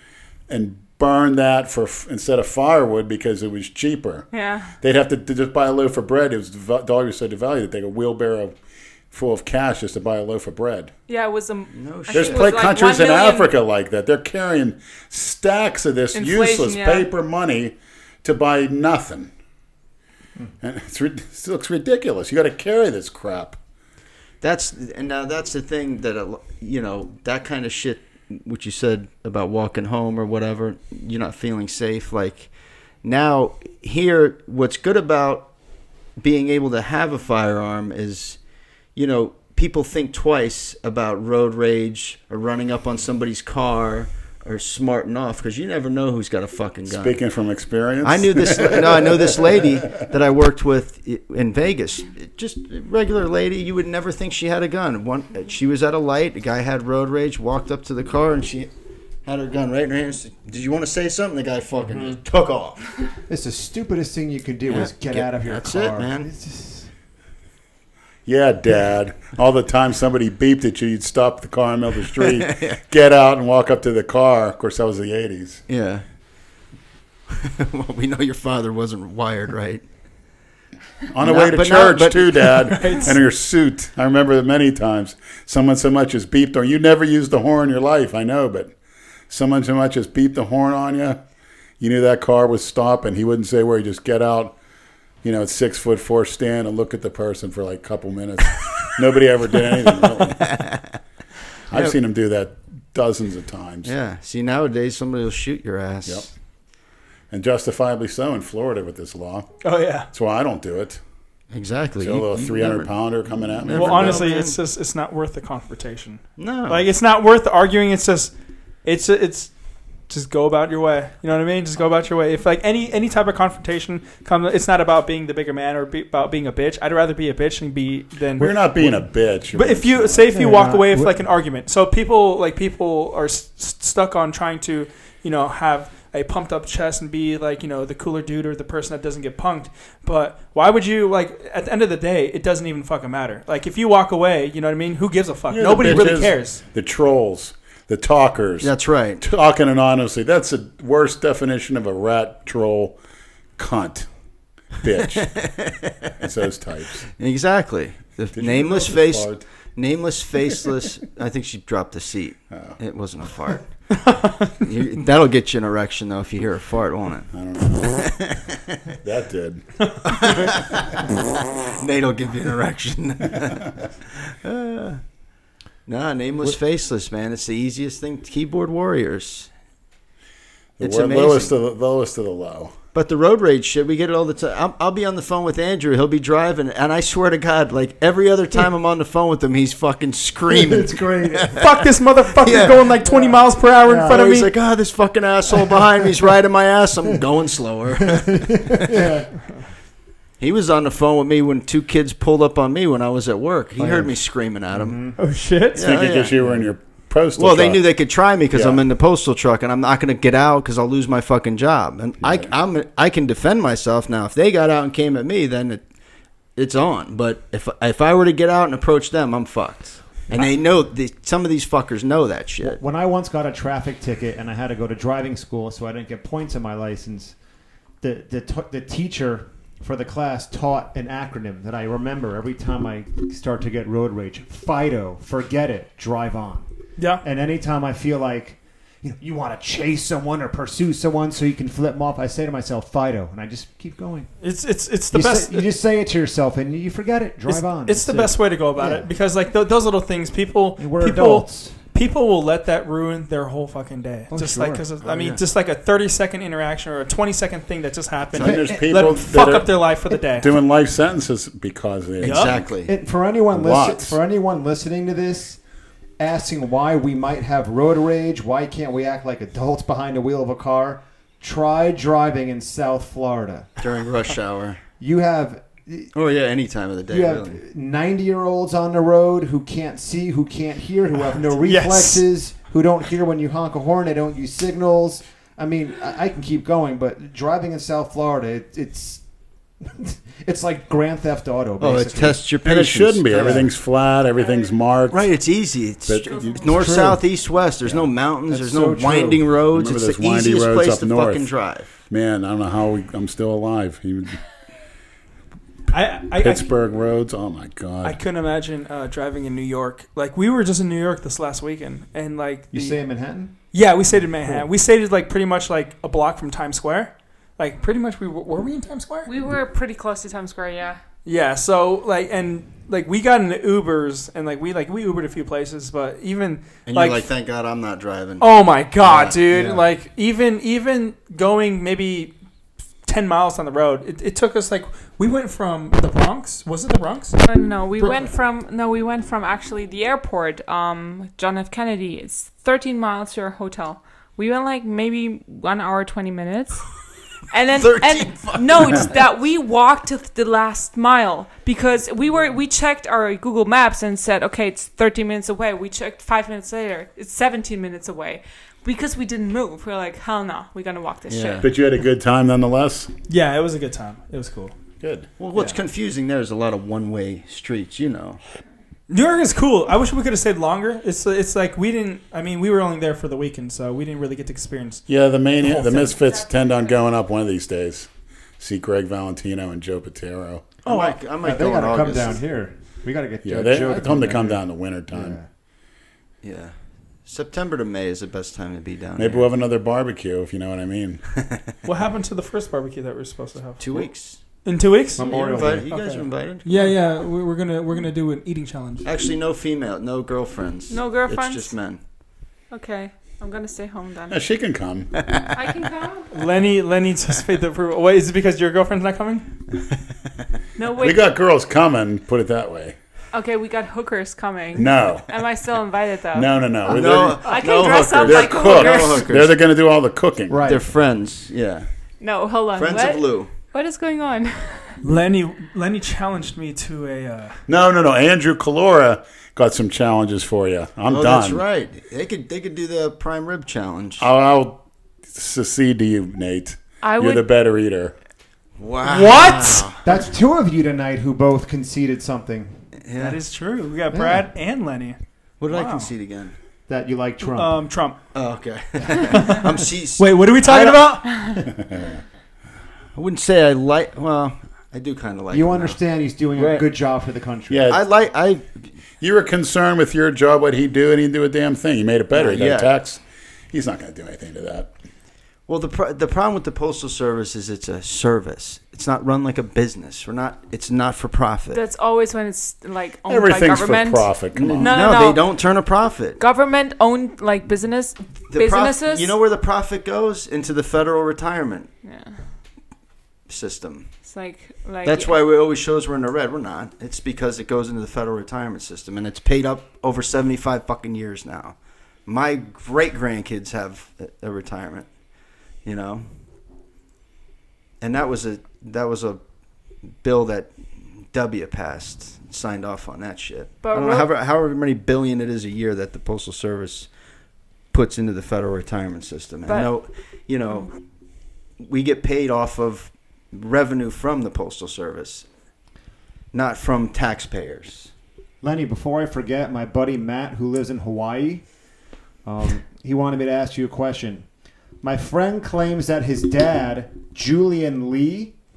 and burned that for instead of firewood because it was cheaper. Yeah. They'd have to, to just buy a loaf of bread. It was the dollar was so devalued that they a wheelbarrow full of cash just to buy a loaf of bread. Yeah, it was a. I think There's it was play like countries 1 in million Africa like that. They're carrying stacks of this Inflation, useless yeah. paper money to buy nothing. Hmm. And it's, rid- it looks ridiculous. You got to carry this crap. That's and now that's the thing that a lo- you know that kind of shit, which you said about walking home or whatever, you're not feeling safe. Like now here, what's good about being able to have a firearm is, you know, people think twice about road rage or running up on somebody's car or smarting off because you never know who's got a fucking gun. Speaking from experience, I knew this. No, I know this lady that I worked with i- in Vegas. Just a regular lady. You would never think she had a gun. One, she was at a light. A guy had road rage. Walked up to the car and she had her gun right in her hand. Said, Did you want to say something? The guy fucking just took off. It's the stupidest thing you can do is get, Get- out of your that's car. it, man. It's just- Yeah, Dad. All the time somebody beeped at you, you'd stop the car in the middle of the street, get out, and walk up to the car. Of course, that was the '80s. Yeah. well, we know your father wasn't wired right. On the No, way to but no, church but- too, Dad, and your suit. I remember that many times. Someone so much as beeped, or you never used the horn in your life. I know, but someone so much as beeped the horn on you, you knew that car was stopping. He wouldn't say where. He just get out. You know, at six foot four, stand and look at the person for like a couple minutes. Nobody ever did anything. Really. I've seen him do that dozens of times, Yeah. See, nowadays somebody will shoot your ass. Yep. and justifiably so in Florida with this law. Oh yeah. That's why I don't do it. Exactly. Got a You- little you three hundred never- pounder coming at me. Never Well, know, honestly, man. it's just it's not worth the confrontation. No. Like it's not worth the arguing. It's just it's it's just go about your way. You know what I mean? Just go about your way. If like any any type of confrontation comes, it's not about being the bigger man or be, about being a bitch. I'd rather be a bitch and be than We're not being a bitch. But if you say if you They're walk not- away with wh- like an argument, so people like people are s- s- stuck on trying to you know have a pumped up chest and be like you know the cooler dude or the person that doesn't get punked. But why would you like at the end of the day it doesn't even fucking matter. Like if you walk away, you know what I mean? Who gives a fuck? You're the Nobody really bitches. cares. the trolls, the talkers, That's right. talking anonymously. That's the worst definition of a rat troll, cunt, bitch. it's those types. Exactly. The Did you nameless know this face. part? Nameless, faceless. I think she dropped the seat. Oh, It wasn't a fart. you, that'll get you an erection though if you hear a fart, won't it? I don't know. that did. Nate'll give you an erection. Uh, nah, nameless, faceless, man. It's the easiest thing. Keyboard warriors. The It's wor- amazing. lowest of the lowest of the low. Oh, But the road rage shit, we get it all the time. I'll, I'll be on the phone with Andrew. He'll be driving, and I swear to God, like every other time I'm on the phone with him, he's fucking screaming. it's great. Fuck this motherfucker Yeah. going like 20 miles per hour in Yeah. front of me. he's like, ah, this fucking asshole behind me's riding my ass. I'm going slower. He was on the phone with me when two kids pulled up on me when I was at work. He heard me screaming at him. oh shit. Yeah, Thinking yeah. because you were in your postal. Well, they truck. knew they could try me because Yeah. I'm in the postal truck, and I'm not going to get out because I'll lose my fucking job. And Yeah. I, I'm, I can defend myself now. If they got out and came at me, then it, it's on. But if if I were to get out and approach them, I'm fucked. And they know the, some of these fuckers know that shit. When I once got a traffic ticket and I had to go to driving school, so I didn't get points on my license, the the, t- the teacher for the class taught an acronym that I remember every time I start to get road rage. FIDO, forget it, drive on. Yeah. And anytime I feel like you know you want to chase someone or pursue someone so you can flip them off, I say to myself FIDO, and I just keep going. It's it's it's the you, best. say, you just say it to yourself and you forget it. Drive it's, on. it's the That's best way to go about Yeah. it because like th- those little things, people, it. We're people, adults. people will let that ruin their whole fucking day. Oh, just sure. like because Oh, I mean, yeah. just like a thirty second interaction or a twenty second thing that just happened. And there's let people them fuck up that their life for the day. are doing life sentences because of it. Exactly. And for anyone listen, Lots. for anyone listening to this, asking why we might have road rage, why can't we act like adults behind the wheel of a car? Try driving in South Florida. During rush hour. You have Oh yeah, any time of the day. you really. have ninety year olds on the road who can't see, who can't hear, who have no Yes. reflexes, who don't hear when you honk a horn, they don't use signals. I mean, I, I can keep going, but driving in South Florida, it, it's it's like Grand Theft Auto. Oh, Basically. it tests your And patience. it shouldn't be. Everything's flat. Everything's marked. Right, it's easy. It's, But it's you- north, True. south, east, west. There's no mountains. That's there's so no true. winding roads. Remember it's those the windy easiest roads place up to north. fucking drive. Man, I don't know how we, I'm still alive. You- I, I, I, Pittsburgh roads. Oh my I god. couldn't imagine uh, driving in New York. Like we were just in New York this last weekend, and like you the- say in Manhattan? yeah, we stayed in Manhattan. We stayed at, like pretty much like a block from Times Square. Like pretty much we were, were we in Times Square? We were pretty close to Times Square, yeah. Yeah, so like and like we got into Ubers and like we like we Ubered a few places, but even And like, you're like, thank God I'm not driving. oh my god, Yeah, dude! yeah. Like even even going maybe ten miles down the road, it, it took us like we went from the Bronx. Was it the Bronx? No, Um, no, no. We Brooklyn. went from no, we went from actually the airport, um, John F. Kennedy. It's 13 miles to our hotel. We went like maybe one hour 20 minutes, and then 13 and no, it's that we walked to the last mile because we were we checked our Google Maps and said okay, it's 13 minutes away. We checked five minutes later, it's 17 minutes away. Because we didn't move, we are like, hell no, we're gonna walk this Yeah. shit. But you had a good time nonetheless. Yeah, it was a good time. It was cool. Good. Well, what's confusing there is a lot of one-way streets, you know. New York is cool. I wish we could have stayed longer. It's it's like we didn't. I mean, we were only there for the weekend, so we didn't really get to experience. Yeah, the mania, whole the thing. misfits tend on going up one of these days. See Greg Valentino and Joe Patero. Oh, I might, I might they go in gotta come August. down here. We gotta get Yeah, uh, they Joe I told him to come here. down in the winter time. Yeah. Yeah, September to May is the best time to be down. Maybe here. we'll have another barbecue if you know what I mean. What happened to the first barbecue that we were supposed to have two weeks. in two weeks? You, Memorial invited- Day. you guys Okay. are invited. Yeah, yeah. we- We're gonna we're gonna do an eating challenge. Actually, no female, no girlfriends. No girlfriends? It's just men. Okay, I'm gonna stay home Yeah, then. she can come. I can come. Lenny, Lenny just made the approval. Wait, is it because your girlfriend's not coming? No wait. We got girls coming. Put it that way. Okay, we got hookers coming. No, Am I still invited though? no, no, no. no, I can no dress up hookers. They're, they're like a cooks. hooker. No hookers. They're, going to do all the cooking. Right. They're friends. Yeah, No, hold on. friends what? of Lou. What is going on? Lenny, Lenny challenged me to a. Uh, No, no, no. Andrew Calora got some challenges for you. I'm oh, done. Uh, that's right. They could they could do the prime rib challenge. I'll, I'll secede to you, Nate. I You're would- the better eater. Wow. That's two of you tonight who both conceded something That Yeah. is true. We got Brad and Lenny. What did I Wow. concede again? that you like Trump. Um, Trump. Oh, okay. I'm she's, Wait, what are we talking I about? I wouldn't say I like. Well, I do kind of like. you him now. understand he's doing a Right. good job for the country. Yeah, I like. I you were concerned with your job, what he do, and he didn't do a damn thing. He made it better. He got Yeah. a tax. He's not going to do anything to that. well, the pro- the problem with the postal service is it's a service. It's not run like a business. We're not. It's not for profit. That's always when it's like owned Everything's by for government. profit. Come on. No, no, no. they don't turn a profit. Government owned like business The prof- businesses. you know where the profit goes into the federal retirement yeah, system. it's like like That's why we always shows we're in the red. We're not. It's because it goes into the federal retirement system, and it's paid up over seventy five fucking years now. My great grandkids have a- a retirement, you know, and that was a that was a bill that W passed, signed off on that shit. But I don't know real- however, however many billion it is a year that the postal service puts into the federal retirement system. But- and no, you know, we get paid off of revenue from the postal service, not from taxpayers. Lenny, before I forget, my buddy Matt, who lives in Hawaii, um, he wanted me to ask you a question. My friend claims that his dad, Julian Lee,